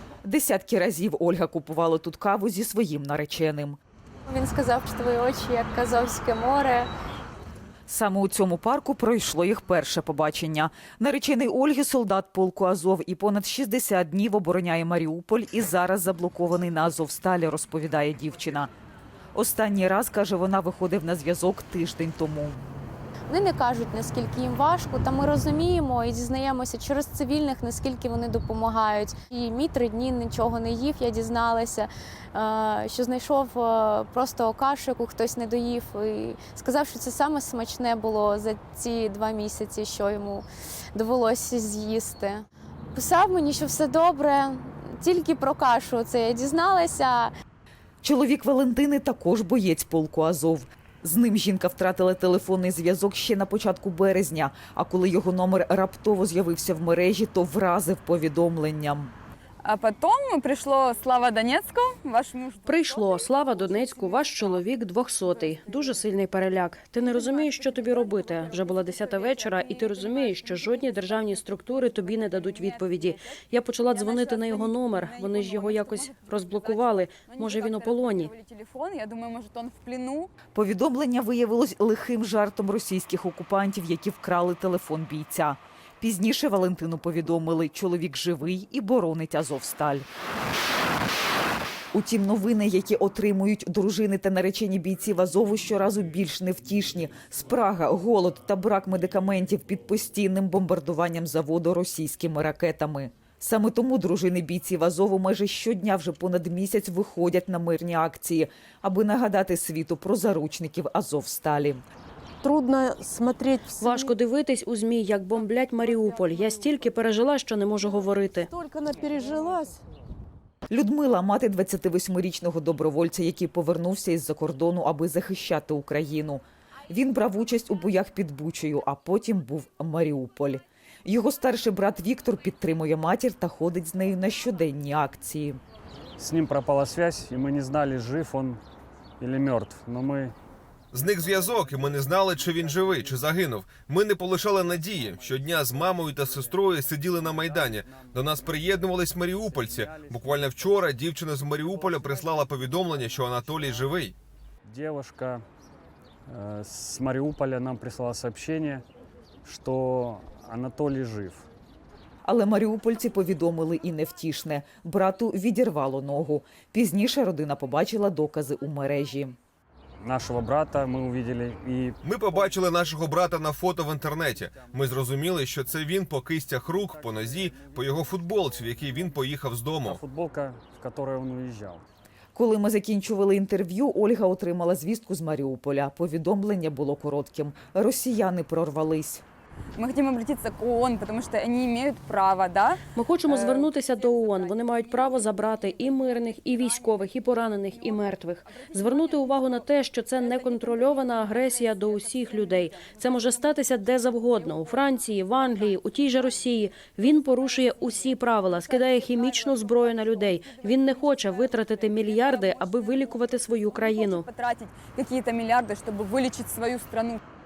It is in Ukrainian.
Десятки разів Ольга купувала тут каву зі своїм нареченим. Він сказав, що твої очі як Азовське море. Саме у цьому парку пройшло їх перше побачення. Наречений Ольги солдат полку Азов і понад 60 днів обороняє Маріуполь і зараз заблокований на Азовсталі, розповідає дівчина. Останній раз, каже, вона виходив на зв'язок тиждень тому. Вони не кажуть, наскільки їм важко, та ми розуміємо і дізнаємося через цивільних, наскільки вони допомагають. І мій три дні нічого не їв. Я дізналася, е, що знайшов е, просто кашу, яку хтось не доїв, і сказав, що це саме смачне було за ці два місяці, що йому довелося з'їсти. Писав мені, що все добре, тільки про кашу це я дізналася. Чоловік Валентини також боєць полку Азов. З ним жінка втратила телефонний зв'язок ще на початку березня. А коли його номер раптово з'явився в мережі, то вразив повідомленням. А потом пришло Слава Донецку, ваш муж. Прийшло слава Донецьку, ваш чоловік двохсотий. Дуже сильний переляк. Ти не розумієш, що тобі робити. Вже була десята вечора, і ти розумієш, що жодні державні структури тобі не дадуть відповіді. Я почала дзвонити на його номер. Вони ж його якось розблокували. Може, він у полоні. телефон, я думаю, может он в плену. Повідомлення виявилось лихим жартом російських окупантів, які вкрали телефон бійця. Пізніше Валентину повідомили, чоловік живий і боронить Азовсталь. Утім, новини, які отримують дружини та наречені бійців Азову, щоразу більш невтішні. Спрага, голод та брак медикаментів під постійним бомбардуванням заводу російськими ракетами. Саме тому дружини бійців Азову майже щодня вже понад місяць виходять на мирні акції, аби нагадати світу про заручників Азовсталі. Трудно смотреть в СМИ. Важко дивитись у змі, як бомблять Маріуполь. Я стільки пережила, що не можу говорити. Столько напережилась. Людмила, мати 28-річного добровольця, який повернувся із-за кордону, аби захищати Україну. Він брав участь у боях під Бучею, а потім був Маріуполь. Його старший брат Віктор підтримує матір та ходить з нею на щоденні акції. С ним пропала связь, и мы не знали, жив он или мертв. Но мы Зник зв'язок, і ми не знали, чи він живий, чи загинув. Ми не полишали надії. Щодня з мамою та сестрою сиділи на майдані. До нас приєднувались маріупольці. Буквально вчора дівчина з Маріуполя прислала повідомлення, що Анатолій живий. девушка э, с Мариуполя нам прислала сообщение, что Анатолий жив. Але маріупольці повідомили і невтішне. Брату відірвало ногу. Пізніше родина побачила докази у мережі. Нашего брата Ми увидели, і Ми побачили нашого брата на фото в інтернеті. Ми зрозуміли, що це він по кистях рук, по нозі, по його футболці, в якій він поїхав з дому. футболка, в которой він уїжджав. Коли ми закінчували інтерв'ю, Ольга отримала звістку з Маріуполя. Повідомлення було коротким. Росіяни прорвались. Ми хочемо обратитися к ООН, тому що вони мають право. Да? Ми хочемо е, звернутися до ООН. Вони мають право забрати і мирних, і військових, і поранених, і мертвих. Звернути увагу на те, що це неконтрольована агресія до усіх людей. Це може статися де завгодно у Франції, в Англії, у тій же Росії. Він порушує усі правила, скидає хімічну зброю на людей. Він не хоче витратити мільярди, аби вилікувати свою країну. Потратити якісь мільярди, щоб вилічити свою країну.